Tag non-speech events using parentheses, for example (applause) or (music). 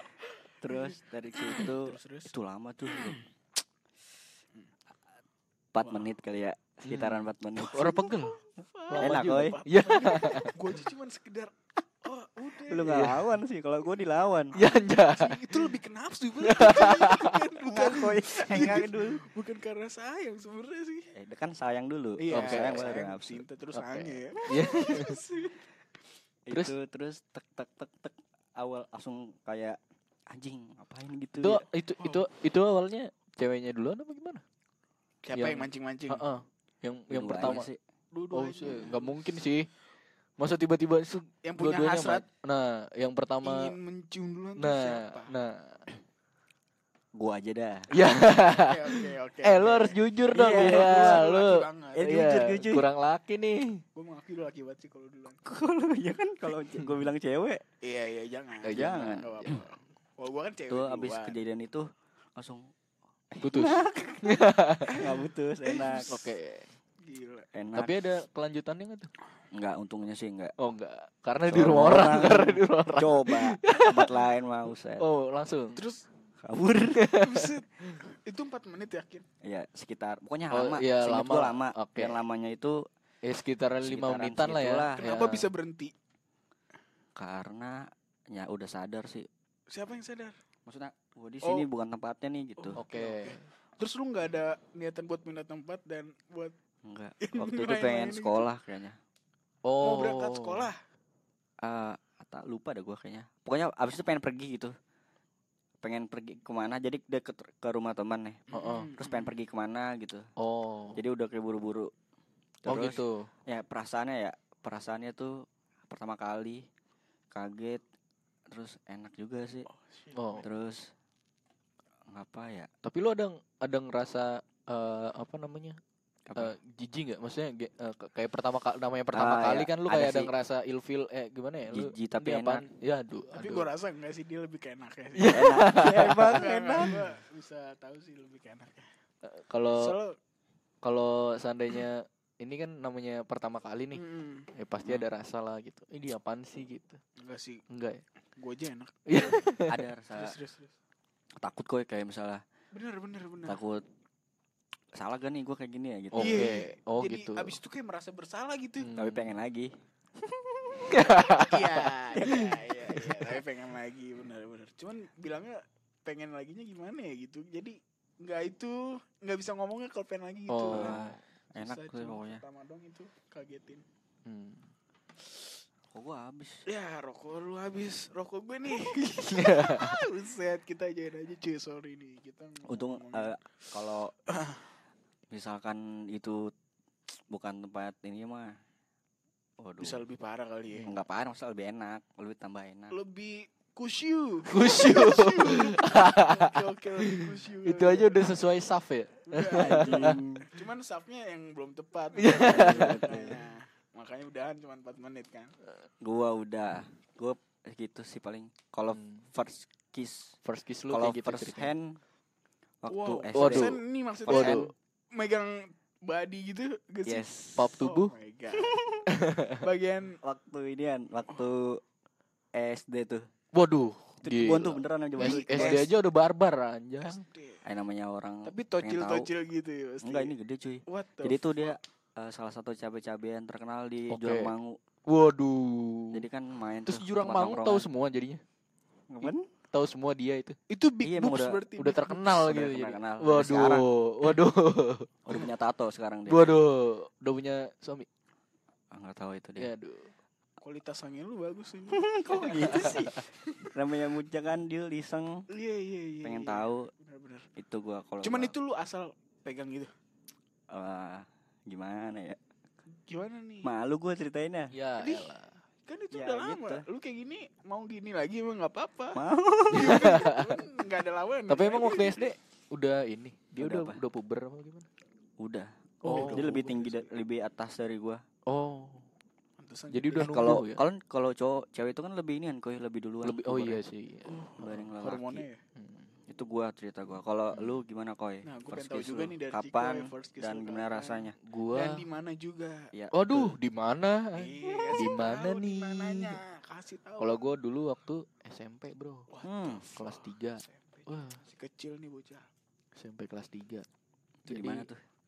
terus dari situ Terus, terus. itu lama tuh. 4 menit kali ya. Sekitaran 4 menit. Orang (laughs) pegel. Lama (laughs) Enak, juga. oi. Iya. gue aja cuman sekedar oh udah Lu nggak lawan sih kalau gue dilawan. Ya anjay. itu lebih ke nafsu (laughs) bener. bukan, bukan, Ngakoy, enggak dulu. bukan karena sayang sebenarnya sih Eh, kan sayang dulu. iya Oke. sayang sayang baru sayang nafsu. cinta terus Oke. sange ya Iya. (laughs) Terus? Terus itu, terus tek tek tek tek awal langsung kayak anjing ngapain gitu. Itu Iya. ya. itu Oh. itu itu awalnya ceweknya duluan apa gimana? siapa Yang- yang mancing mancing Heeh. Yang yang Keduanya pertama. ya?" sih. Iya. Oh, sih, nggak mungkin sih. Masa tiba-tiba su- yang punya dua-duanya hasrat ma- Nah, yang pertama ingin mencium duluan nah, tuh (laughs) siapa (laughs) nah. Gua aja (laughs) dah. Ya. oke oke oke eh, lu oke. harus jujur dong Iya, ya. Lu Lu laki banget. Eh, Iya, jujur, jujur. kurang laki nih. gue mengakui lu laki banget sih kalau duluan Kalau ya kan (laughs) kalau gue bilang cewek iya iya jangan Eh, jangan. Nggak apa-apa. Kalau gue kan cewek tuh abis duluan. kejadian itu langsung Putus. Nah. nggak putus (laughs) enak Oke. gila enak Tapi ya- ada kelanjutannya nggak tuh? nggak untungnya sih nggak Oh, enggak. Karena di Soalnya rumah orang, orang. karena di rumah (laughs) orang. coba tempat lain mau saya Oh, langsung. terus (laughs) kabur buset. itu empat menit yakin ya sekitar pokoknya Oh, lama iya, Seingat lama. gua lama Oke. yang lamanya itu Eh, sekitaran 5 sekitaran menitan lah ya. segitulah. kenapa Ya. bisa berhenti karena ya udah sadar sih siapa yang sadar maksudnya gue di Oh. sini bukan tempatnya nih gitu Oh. Oke. Terus lu nggak ada niatan buat pindah tempat dan buat enggak Ini waktu itu main-main pengen gitu. sekolah kayaknya Oh. mau berangkat sekolah? Eh, tak lupa dah gue kayaknya pokoknya abis itu pengen pergi gitu pengen pergi kemana jadi deket ke rumah teman nih Heeh. terus Hmm. pengen pergi kemana gitu Oh. jadi udah kayak buru-buru Oh terus gitu. ya perasaannya ya perasaannya tuh pertama kali kaget terus enak juga sih Oh, terus ngapa ya tapi lu ada ada ngerasa eh, apa namanya? Apa? eh, jijik nggak? Maksudnya ge- eh, ke- kayak pertama kali namanya pertama Ah, kali ya, kan lu ada kayak ada sih. ngerasa ilfeel eh gimana ya lu? Jijik tapi ini apaan? enak. Ya aduh. Tapi aduh. gue rasa enggak sih dia lebih keenak ya (laughs) sih. enak Ya, (laughs) emang enak. Gue bisa tahu sih lebih keenak. Eh, Kalau Soalnya kalau seandainya ini kan namanya pertama kali nih, mm, ya pasti Hmm. ada rasa lah gitu. Ini apaan sih gitu? enggak sih. Enggak ya? Gue aja enak. ada Terus rasa terus terus. takut kok ya, kayak misalnya Bener bener bener. takut salah gak nih gue kayak gini ya gitu Oke. Iya. Oh Jadi gitu. abis itu kayak merasa bersalah (laughs) gitu. Hmm. tapi pengen lagi Iya, (laughs) iya, iya, iya. Tapi pengen lagi, benar-benar. Cuman bilangnya pengen laginya gimana ya gitu. Jadi nggak itu, nggak bisa ngomongnya kalau pengen lagi gitu. Oh. Nah, Wah, enak susah, gue cuman pokoknya Pertama dong itu kagetin. Hmm. kok gue habis Ya rokok lu habis, rokok gue nih. Ah, Buset, kita ajain aja cuy, sorry nih. Kita ngomong- untung ngomongin. eh, kalau (coughs) misalkan itu bukan tempat ini mah waduh bisa lebih parah kali ya. nggak parah maksudnya lebih enak lebih tambah enak Lebih kusyu. Kusyu. Oke, oke, lebih kusyu. (laughs) itu aja udah sesuai saf ya. Udah, Anjing. Cuman sapnya yang belum tepat. Makanya. Makanya udahan cuma 4 menit kan. (coughs) gua udah gua gitu sih paling kalau Hmm. first kiss First kiss lu kalau kayak gitu first ceritanya. hand waktu Wow, SD Waduh. Sen ini maksudnya kan Waduh. megang body gitu gak sih? yes Pop tubuh. Oh my God. Bagian waktu inian waktu SD tuh Waduh. Ribuan gila. tuh beneran aja Ini banyak SD aja udah barbar anjang. SD. Eh, namanya orang Tapi tocil-tocil gitu ya pasti. enggak ini gede cuy What the jadi tuh dia eh, salah satu cabe-cabean terkenal di Oke. Jurang Mangu Waduh. jadi kan main Terus tuh jurang tempat ya. kan? mau tahu semua jadinya. nongkrongan. kan? Apaan? Tahu semua dia itu. Itu big Iya, emang boobs udah- berarti. Udah big terkenal udah gitu jadi. terkenal. Sampai sekarang. Waduh. Waduh. udah punya tato sekarang dia Waduh. Udah punya suami. Ah, nggak tahu itu dia Iya. Ya aduh. boobs. Kualitas angin lu bagus sih. (laughs) kok gitu sih namanya Muja kan dia iseng Iya, iya, iya. pengen iya. tahu Bener-bener. itu gua kalau Cuman gua- itu lu asal pegang gitu. Wah, gimana ya Gimana nih? malu gua ceritainnya Ya Jadi- elah. Kan itu Ya, udah lama. Lu kayak gini mau gini lagi emang nggak apa-apa. (laughs) mau Enggak ada lawan. Tapi emang waktu SD udah ini. Dia Udah udah udah, apa? puber apa gimana? udah Oh. dia lebih tinggi da- lebih atas dari gua Oh. iya, Pantesan Jadi gitu. udah Eh, nunggu kalau ya. kalau kalau cowok cewek itu kan lebih ini kan koi lebih duluan Lebih oh iya pubernya sih. iya. dibanding lelaki. hormonnya ya. Hmm. itu gua cerita gua kalau lu gimana koi Nah, gua First pengen tahu kiss juga lu. nih dari Ciko kapan ya, first kiss dan lu gimana kapan. rasanya Gua Dan di mana juga. ya Waduh, di mana? Iya, Iya. Di sih, mana tahu di nih? mananya. Kasih tahu. Kalau gua dulu waktu SMP, Bro. Wah, Hmm, kelas tiga. SMP. Wah, Masih kecil nih bocah. SMP kelas 3. itu gimana tuh